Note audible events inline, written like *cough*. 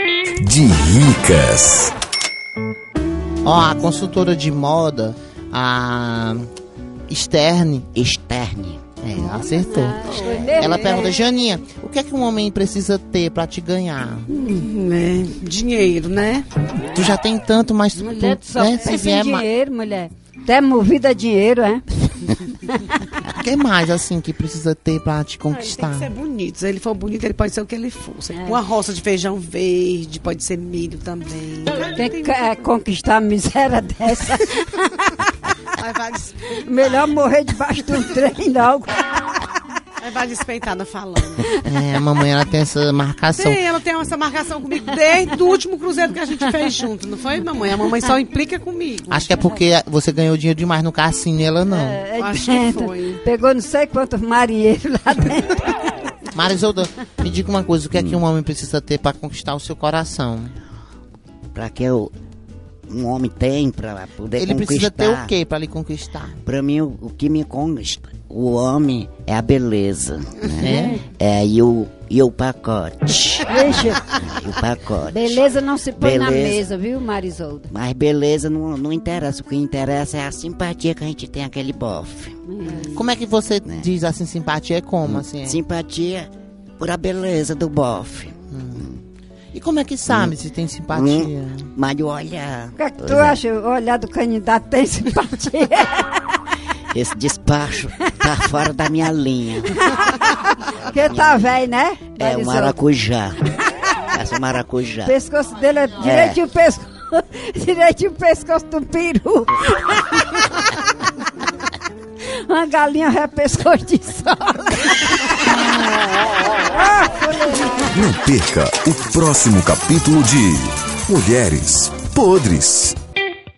de ricas. Ó, a consultora de moda, a Stern, Stern, é, acertou. Ela pergunta, Janinha, o que é que um homem precisa ter pra te ganhar? né? Dinheiro, né? Tu já tem tanto, mas tu, Mulher, tu só né, se pensa vier em ma- dinheiro, mulher. Até movida a dinheiro, é? o que mais assim que precisa ter pra te Ah, Ele tem conquistar? que ser bonito. Se ele for bonito, ele pode ser o que ele for. É. Se ele for Uma roça de feijão verde, pode ser milho também. Tem que eh, conquistar a miséria *laughs* dessa. Aí vai, des- Melhor morrer debaixo de um trem logo. aí vai despeitada falando. É, a mamãe ela tem essa marcação. Tem, ela tem essa marcação comigo desde o último cruzeiro que a gente fez junto, não foi, mamãe? A mamãe só implica comigo. Acho que é porque você ganhou dinheiro demais no cassino e ela não. É, Acho que dentro. foi. Pegou não sei quantos marinheiros lá dentro. Marisolda, me diga uma coisa, o que é que Hum. um homem precisa ter pra conquistar o seu coração? Pra que eu, um homem tem pra poder Ele precisa conquistar. ter o quê pra lhe conquistar? Pra mim, o, o que me conquista, o homem é a beleza. né? É? É, e, o, e o pacote. Veja, E o pacote. beleza não se põe na mesa, Beleza. viu, Marisolda? Mas beleza não, não interessa. O que interessa é a simpatia que a gente tem aquele bofe. Como é que você diz assim, simpatia é como, assim? é? Simpatia por a beleza do bofe. E como é que sabe se tem simpatia? Hum, mas de olhar. O que é que tu acha? O olhar do candidato tem simpatia? Esse despacho tá fora da minha linha. Porque tá velho, né? É o Marisolda? maracujá. Essa maracujá. O pescoço dele é direitinho o pescoço. *laughs* Direitinho o pescoço do peru. *laughs* Uma galinha é pescoço de sol. Não perca o próximo capítulo de Mulheres podres